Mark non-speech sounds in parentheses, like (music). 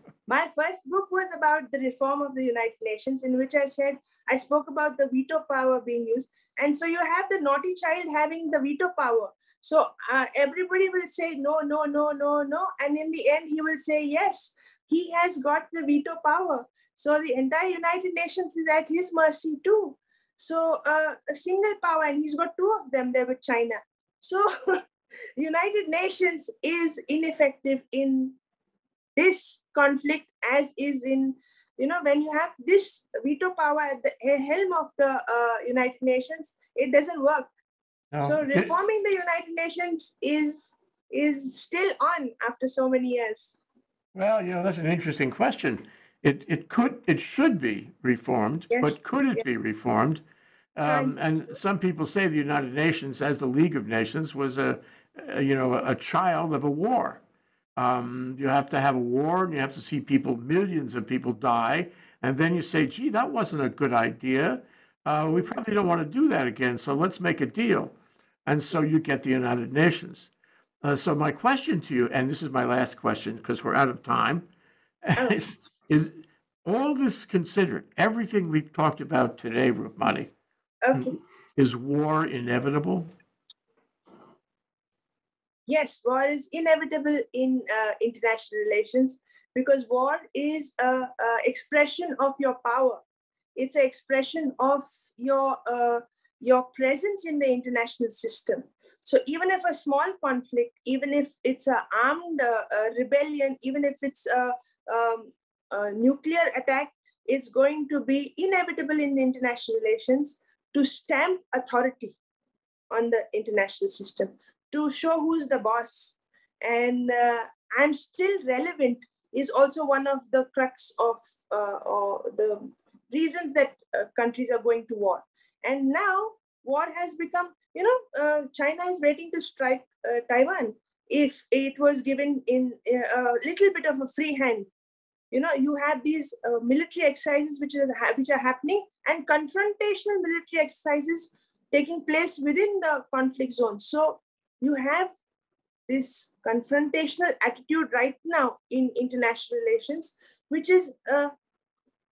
My first book was about the reform of the United Nations, in which I said I spoke about the veto power being used. And so you have the naughty child having the veto power. So uh, everybody will say no, no, no, no, no. And in the end, he will say yes, he has got the veto power. So the entire United Nations is at his mercy too. So uh, a single power, and he's got two of them there with China. So (laughs) United Nations is ineffective in this conflict as is in you know, when you have this veto power at the helm of the uh, United Nations, it doesn't work. No, So reforming the United Nations is is still on after so many years. Well, you know, that's an interesting question. It, it could, it should be reformed, Yes, but could it yes. be reformed? Um, and some people say the United Nations, as the League of Nations, was a, a you know, a child of a war. Um, you have to have a war, and you have to see people, millions of people die, and then you say, "Gee, that wasn't a good idea. Uh, we probably don't want to do that again. So let's make a deal." And so you get the United Nations. Uh, so my question to you, and this is my last question because we're out of time, Oh. is, (laughs) is all this considered, everything we've talked about today, Roopmati, Okay. is war inevitable? Yes, war is inevitable in uh, international relations because war is a, a expression of your power. It's an expression of your uh, your presence in the international system. So even if a small conflict, even if it's an armed uh, rebellion, even if it's a, um, a nuclear attack, it's going to be inevitable in the international relations to stamp authority on the international system to show who's the boss. And uh, i'm still relevant is also one of the crux of uh, or the reasons that uh, countries are going to war. And now war has become you know uh, china is waiting to strike uh, taiwan. If it was given in uh, a little bit of a free hand you know you have these uh, military exercises which are which are happening and confrontational military exercises taking place within the conflict zone. So you have this confrontational attitude right now in international relations, which is uh,